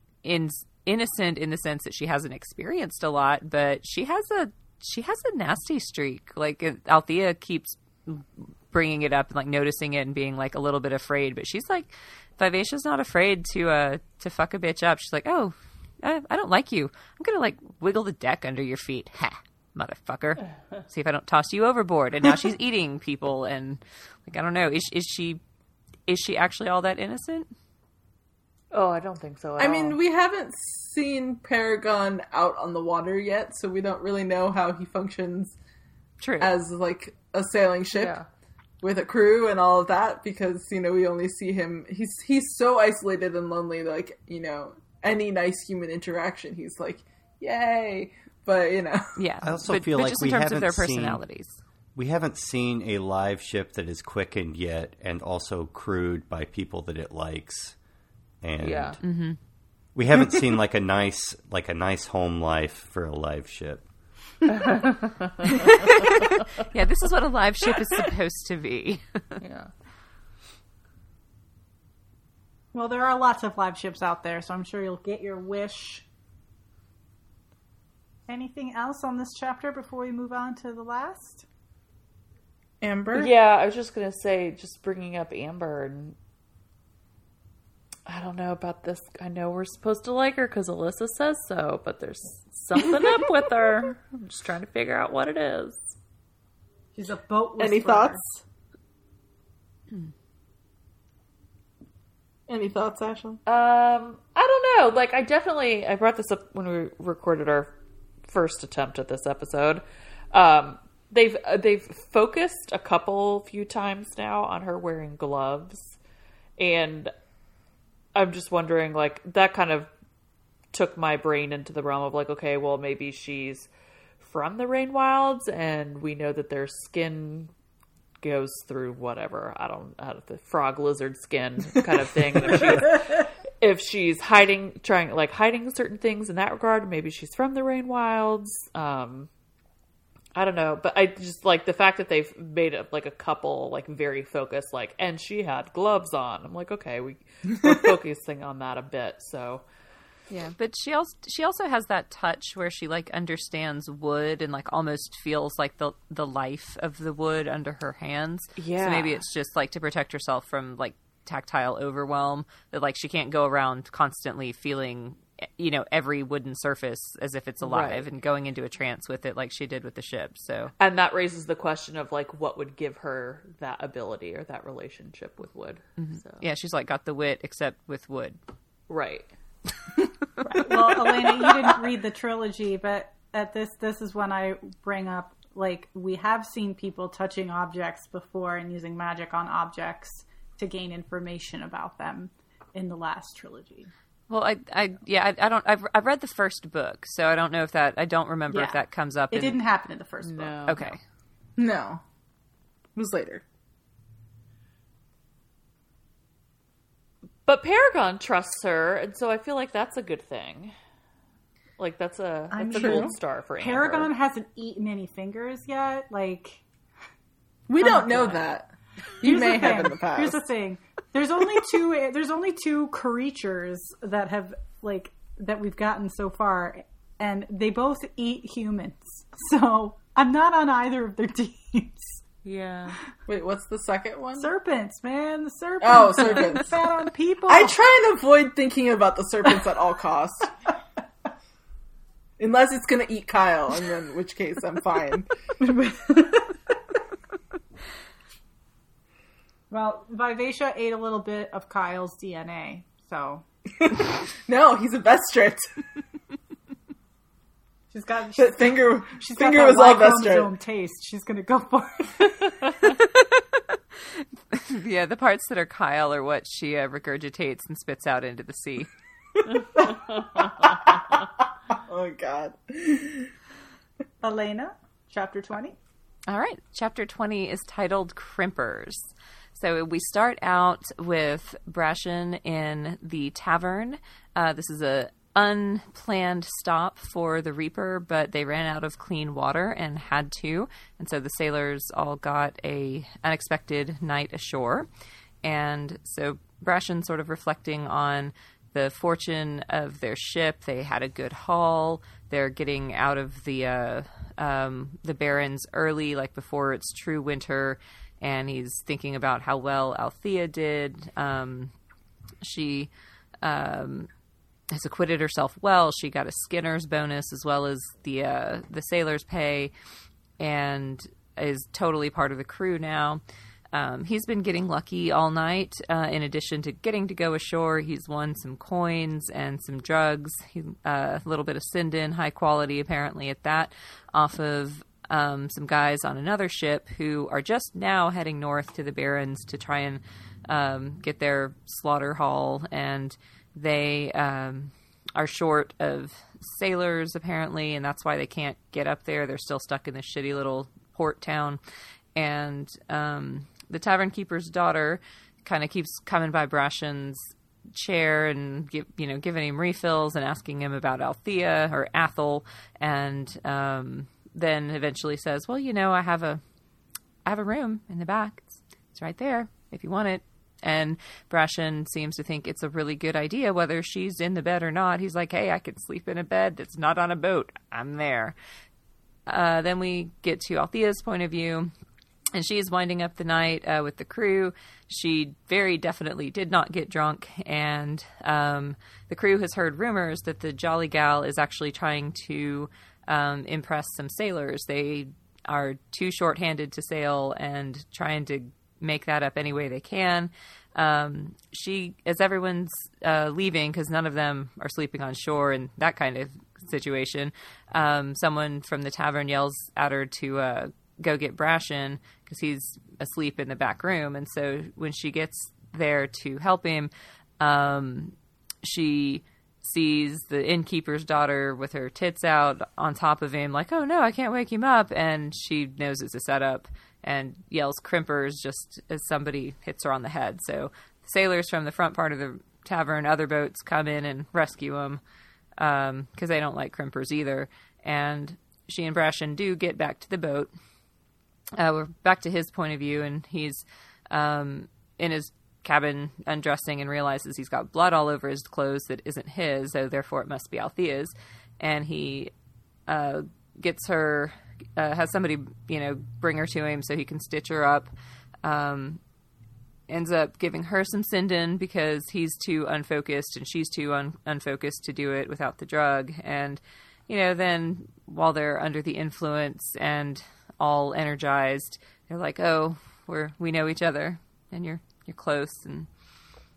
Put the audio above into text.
in innocent in the sense that she hasn't experienced a lot, but she has a she has a nasty streak. Like Althea keeps bringing it up and like noticing it and being like a little bit afraid, but she's like Vivacia's not afraid to uh to fuck a bitch up. She's like, oh, I, I don't like you. I'm gonna like wiggle the deck under your feet. Ha, motherfucker. See if I don't toss you overboard. And now she's eating people and like I don't know. Is is she is she actually all that innocent? Oh, I don't think so. At I all. mean, we haven't seen Paragon out on the water yet, so we don't really know how he functions True. as like a sailing ship yeah. with a crew and all of that because you know we only see him he's he's so isolated and lonely like you know any nice human interaction he's like yay but you know yeah. I also but, feel but like just we in terms of their haven't seen- personalities. We haven't seen a live ship that is quickened yet, and also crewed by people that it likes. And Yeah. Mm-hmm. we haven't seen like a nice, like a nice home life for a live ship. Yeah, this is what a live ship is supposed to be. Yeah. Well, there are lots of live ships out there, so I'm sure you'll get your wish. Anything else on this chapter before we move on to the last? Amber Yeah, I was just gonna say, just bringing up Amber, and I don't know about this. I know we're supposed to like her because Alyssa says so, but there's something up with her. I'm just trying to figure out what it is. She's a boat. any thoughts any thoughts Ashley Um, I don't know. Like, I definitely I brought this up when we recorded our first attempt at this episode. Um, they've uh, they've focused a couple few times now on her wearing gloves, and I'm just wondering, like, that kind of took my brain into the realm of like, okay, well, maybe she's from the Rain Wilds, and we know that their skin goes through whatever I don't know the frog lizard skin kind of thing. If she's, if she's hiding, trying like hiding certain things in that regard, maybe she's from the Rain Wilds. Um, I don't know, but I just like the fact that they've made up like a couple like very focused like, and she had gloves on. I'm like, okay, we we're focusing on that a bit. So Yeah, but she also she also has that touch where she like understands wood and like almost feels like the the life of the wood under her hands. Yeah. So maybe it's just like to protect herself from like tactile overwhelm that like she can't go around constantly feeling you know every wooden surface as if it's alive Right. and going into a trance with it like she did with the ship. So and that raises the question of like what would give her that ability or that relationship with wood. Mm-hmm. So yeah, she's like got the wit except with wood. Right. well, Elena, you didn't read the trilogy, but at this this is when I bring up like we have seen people touching objects before and using magic on objects to gain information about them in the last trilogy. Well, I, I, yeah, I, I don't. I've, I've read the first book, so I don't know if that. I don't remember if that comes up. It in, didn't happen in the first book. No. Okay. No. It was later. But Paragon trusts her, and so I feel like that's a good thing. Like that's a I'm a sure. gold star for Amber. Paragon hasn't eaten any fingers yet. Like We don't know that. You Here's may have in the past. Here's the thing. There's only two. There's only two creatures that have like that we've gotten so far, and they both eat humans. So I'm not on either of their teams. Yeah. Wait, what's the second one? Serpents, man, the serpents. Oh, serpents. Fat on people. I try and avoid thinking about the serpents at all costs. Unless it's gonna eat Kyle, and then in which case I'm fine. Well, Vivacia ate a little bit of Kyle's DNA, so No, he's a Vestrit. she's got. That finger, She's got finger that was all Y chromosome Vestrit. taste. She's gonna go for it. Yeah, the parts that are Kyle are what she uh, regurgitates and spits out into the sea. Oh god. Elena, chapter twenty. All right, chapter 20 is titled Crimpers. So we start out with Brashen in the tavern. Uh, this is a unplanned stop for the Reaper, but they ran out of clean water and had to, and so the sailors all got a unexpected night ashore. And so Brashen sort of reflecting on the fortune of their ship. They had a good haul. They're getting out of the uh, um, the Barrens early, like before it's true winter. And he's thinking about how well Althea did. Um, she um, has acquitted herself well. She got a Skinner's bonus as well as the uh, the sailor's pay, and is totally part of the crew now. Um, he's been getting lucky all night. Uh, in addition to getting to go ashore, he's won some coins and some drugs. He, uh, a little bit of Cindin, high quality apparently at that, off of um, some guys on another ship who are just now heading north to the Barrens to try and um, get their slaughter haul, and they um, are short of sailors apparently, and that's why they can't get up there. They're still stuck in this shitty little port town, and um, the tavern keeper's daughter kind of keeps coming by Brashen's chair and give, you know giving him refills and asking him about Althea or Athel, and um, then eventually says, "Well, you know, I have a I have a room in the back. It's, it's right there if you want it." And Brashen seems to think it's a really good idea, whether she's in the bed or not. He's like, "Hey, I can sleep in a bed that's not on a boat. I'm there." Uh, then we get to Althea's point of view, and she is winding up the night uh, with the crew. She very definitely did not get drunk, and um, the crew has heard rumors that the Jolly Gal is actually trying to um, impress some sailors. They are too short-handed to sail and trying to make that up any way they can. Um, she, as everyone's uh, leaving, because none of them are sleeping on shore and that kind of situation, um, someone from the tavern yells at her to uh, go get Brashen because he's asleep in the back room. And so when she gets there to help him, um, she sees the innkeeper's daughter with her tits out on top of him, like, oh no, I can't wake him up. And she knows it's a setup and yells crimpers just as somebody hits her on the head. So sailors from the front part of the tavern, other boats come in and rescue him because they don't like crimpers either. And she and Brashen do get back to the boat. Uh, we're back to his point of view, and he's um, in his cabin undressing and realizes he's got blood all over his clothes that isn't his, so therefore it must be Althea's. And he uh, gets her, uh, has somebody, you know, bring her to him so he can stitch her up. Um, ends up giving her some Cindin because he's too unfocused and she's too un- unfocused to do it without the drug. And, you know, then while they're under the influence and all energized, they're like, oh, we're, we know each other and you're, you're close and